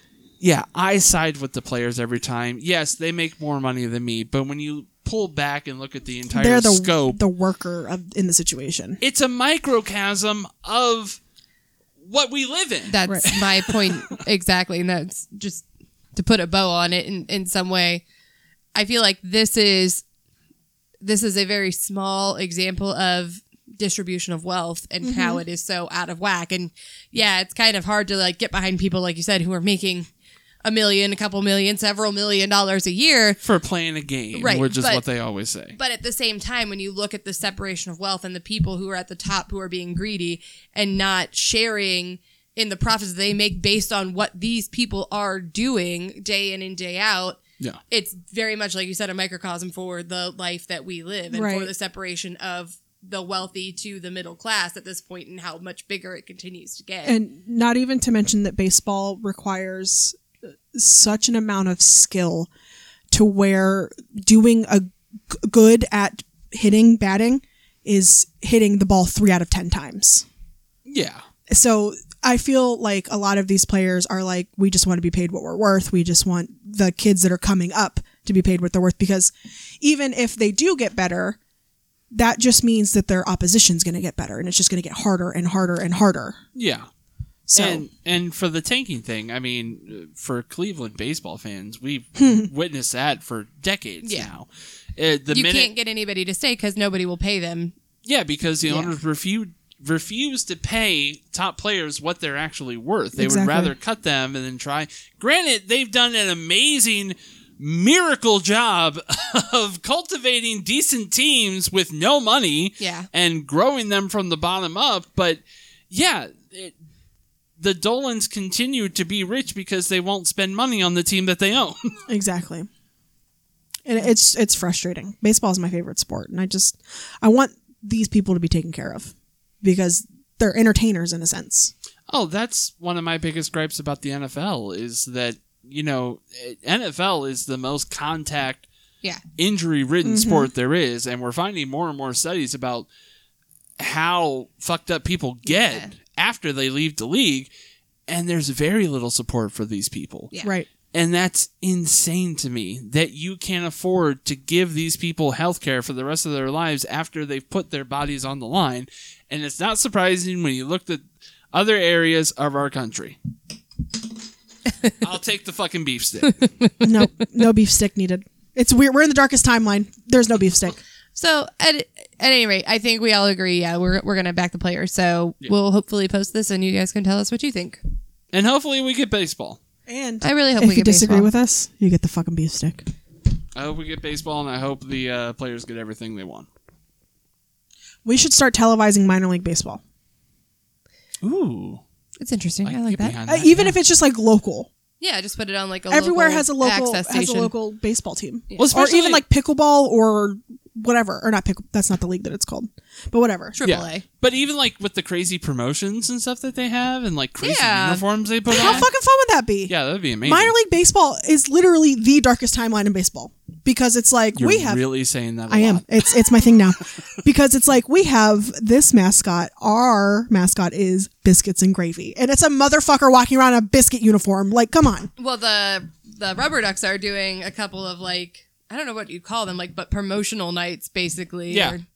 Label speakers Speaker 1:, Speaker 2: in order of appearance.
Speaker 1: yeah, I side with the players every time. Yes, they make more money than me, but when you pull back and look at the entire
Speaker 2: They're the
Speaker 1: scope,
Speaker 2: the worker of in the situation.
Speaker 1: it's a microcosm of what we live in.
Speaker 3: That's my point exactly, and that's just to put a bow on it in, in some way. I feel like this is this is a very small example of distribution of wealth and how it is so out of whack. And yeah, it's kind of hard to like get behind people like you said who are making a million, a couple million, several million dollars a year.
Speaker 1: for playing a game,
Speaker 3: Right,
Speaker 1: which is
Speaker 3: but-
Speaker 1: what they always say.
Speaker 3: But at the same time, when you look at the separation of wealth and the people who are at the top who are being greedy and not sharing in the profits they make based on what these people are doing day in and day out,
Speaker 1: Yeah.
Speaker 3: it's very much like you said, a microcosm for the life that we live and for
Speaker 2: Right.
Speaker 3: the separation of the wealthy to the middle class at this point and how much bigger it continues to get.
Speaker 2: and not even to mention that baseball requires such an amount of skill to where doing a g- good at hitting batting is hitting the ball 3 out of 10 times.
Speaker 1: Yeah.
Speaker 2: So I feel like a lot of these players are like we just want to be paid what we're worth. We just want the kids that are coming up to be paid what they're worth because even if they do get better that just means that their opposition's going to get better and it's just going to get harder and harder and harder.
Speaker 1: Yeah.
Speaker 2: So
Speaker 1: And and for the tanking thing, I mean, uh, for Cleveland baseball fans, we've witnessed that for decades
Speaker 3: Yeah.
Speaker 1: now. Uh, the
Speaker 3: you
Speaker 1: minute,
Speaker 3: can't get anybody to stay because nobody will pay them.
Speaker 1: yeah, because the owners refuse refuse to pay top players what they're actually worth. They would
Speaker 2: Exactly.
Speaker 1: rather cut them and then try. Granted, they've done an amazing miracle job of cultivating decent teams with no money
Speaker 3: Yeah.
Speaker 1: and growing them from the bottom up. But yeah, it, the Dolans continue to be rich because they won't spend money on the team that they own.
Speaker 2: Exactly. And it's it's frustrating. Baseball is my favorite sport, and I just I want these people to be taken care of because they're entertainers in a sense.
Speaker 1: Oh, that's one of my biggest gripes about the NFL is that, you know, NFL is the most contact,
Speaker 3: Yeah. Mm-hmm.
Speaker 1: injury ridden sport there is. And we're finding more and more studies about how fucked up people get
Speaker 3: Yeah.
Speaker 1: after they leave the league. And there's very little support for these people.
Speaker 3: Yeah.
Speaker 2: Right.
Speaker 1: And that's insane to me that you can't afford to give these people health care for the rest of their lives after they've put their bodies on the line. And it's not surprising when you looked at other areas of our country. I'll take the fucking beef stick.
Speaker 2: No no beef stick needed. It's weird. We're in the darkest timeline. There's no beef stick.
Speaker 3: So at at any rate, I think we all agree. Yeah, we're we're gonna back the player. So we'll hopefully post this, and you guys can tell us what you think.
Speaker 1: And hopefully we get baseball.
Speaker 2: And
Speaker 3: I really hope we
Speaker 2: if you
Speaker 3: get
Speaker 2: disagree
Speaker 3: baseball.
Speaker 2: with us, you get the fucking beef stick.
Speaker 1: I hope we get baseball and I hope the uh, players get everything they want.
Speaker 2: We should start televising minor league baseball,
Speaker 1: Ooh.
Speaker 3: It's interesting. I, like that.
Speaker 2: uh, even if it's just like local.
Speaker 3: Yeah, just put it on like a
Speaker 2: Everywhere
Speaker 3: local
Speaker 2: has a local
Speaker 3: access
Speaker 2: has a
Speaker 3: station.
Speaker 2: local baseball team,
Speaker 1: Well,
Speaker 2: or
Speaker 1: especially-
Speaker 2: even like pickleball or whatever, or not pickle. That's not the league that it's called, but whatever.
Speaker 3: triple
Speaker 1: yeah.
Speaker 3: A.
Speaker 1: But even like with the crazy promotions and stuff that they have and like crazy
Speaker 3: Yeah.
Speaker 1: uniforms they put
Speaker 2: How
Speaker 1: on.
Speaker 2: fucking fun would that be?
Speaker 1: Uh-huh. Yeah, that'd be amazing.
Speaker 2: Minor league baseball is literally the darkest timeline in baseball because it's like
Speaker 1: You're
Speaker 2: we have.
Speaker 1: really saying that. I
Speaker 2: I am. It's it's my thing now, because it's like we have this mascot. Our mascot is biscuits and gravy, and it's a motherfucker walking around in a biscuit uniform. Like, come on,
Speaker 3: Well, the the rubber ducks are doing a couple of like I don't know what you call them, like but promotional nights basically.
Speaker 1: Yeah,
Speaker 3: or-